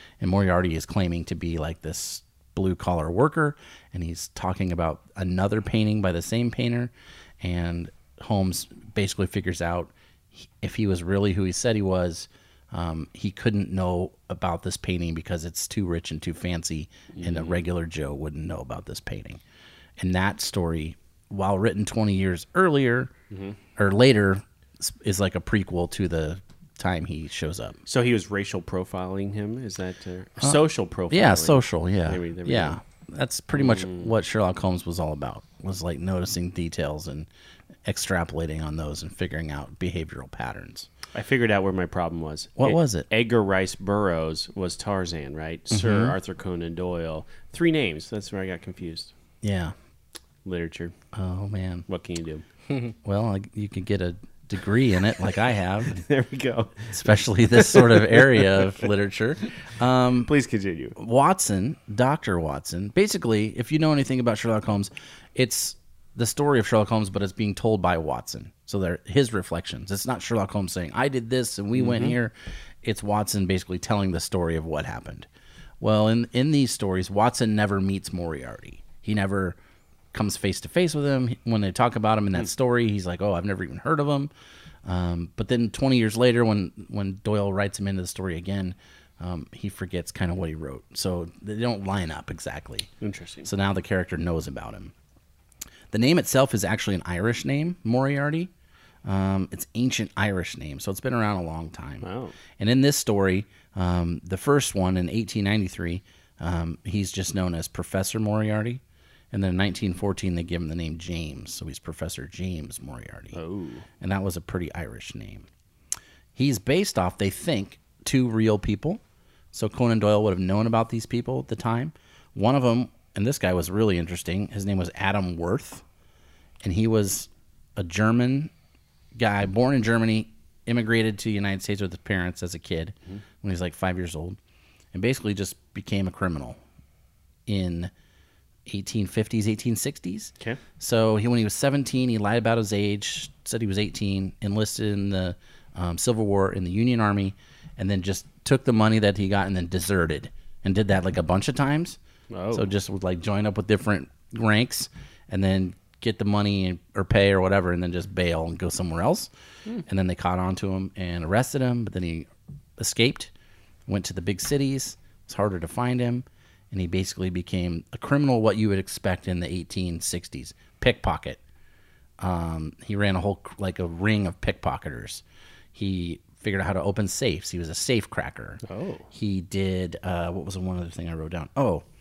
And Moriarty is claiming to be like this blue collar worker, and he's talking about another painting by the same painter. And Holmes basically figures out he- if he was really who he said he was, um, he couldn't know about this painting because it's too rich and too fancy, and a regular Joe wouldn't know about this painting. And that story, while written 20 years earlier or later, s- is like a prequel to the time he shows up. So he was racial profiling him. Is that uh, social profiling? Yeah, social. Yeah, There we- there we yeah. go. Mm. That's pretty much what Sherlock Holmes was all about. Was like noticing details and extrapolating on those and figuring out behavioral patterns. I figured out where my problem was. E What was it? Mm-hmm. Edgar Rice Burroughs was Tarzan, right? Sir Arthur Conan Doyle. Three names. That's where I got confused. Yeah. Literature. Oh man. What can you do? Well, like, you could get a degree in it, like I have, There we go. especially this sort of area of literature. Um, Please continue. Watson, Doctor Watson. Basically, if you know anything about Sherlock Holmes, it's the story of Sherlock Holmes, but it's being told by Watson. So they're his reflections. It's not Sherlock Holmes saying, "I did this and we went here." It's Watson basically telling the story of what happened. Well, in in these stories, Watson never meets Moriarty. He never comes face to face with him. When they talk about him in that story, he's like, "Oh, I've never even heard of him." Um, but then 20 years later, when when Doyle writes him into the story again, um, he forgets kind of what he wrote. So they don't line up exactly. Interesting. So now the character knows about him. The name itself is actually an Irish name, Moriarty. Um, it's ancient Irish name, so it's been around a long time. Wow. And in this story, um, the first one in 1893, um, he's just known as Professor Moriarty. And then in 1914, they give him the name James, so he's Professor James Moriarty. Oh. And that was a pretty Irish name. He's based off, they think, two real people. So Conan Doyle would have known about these people at the time. One of them, and this guy was really interesting, his name was Adam Worth and he was a German guy born in Germany, immigrated to the United States with his parents as a kid when he was like five years old, and basically just became a criminal in 1850s, 1860s. Okay. So he, when he was 17, he lied about his age, said he was 18, enlisted in the um, Civil War in the Union Army, and then just took the money that he got and then deserted and did that like a bunch of times. Oh. So just would like join up with different ranks and then get the money and, or pay or whatever and then just bail and go somewhere else. Hmm. And then they caught on to him and arrested him, but then he escaped, went to the big cities. It's harder to find him. And he basically became a criminal, what you would expect in the 1860s pickpocket. Um, he ran a whole like a ring of pickpocketers. He figured out how to open safes. He was a safe cracker. Oh. He did uh, what was the one other thing I wrote down? Oh,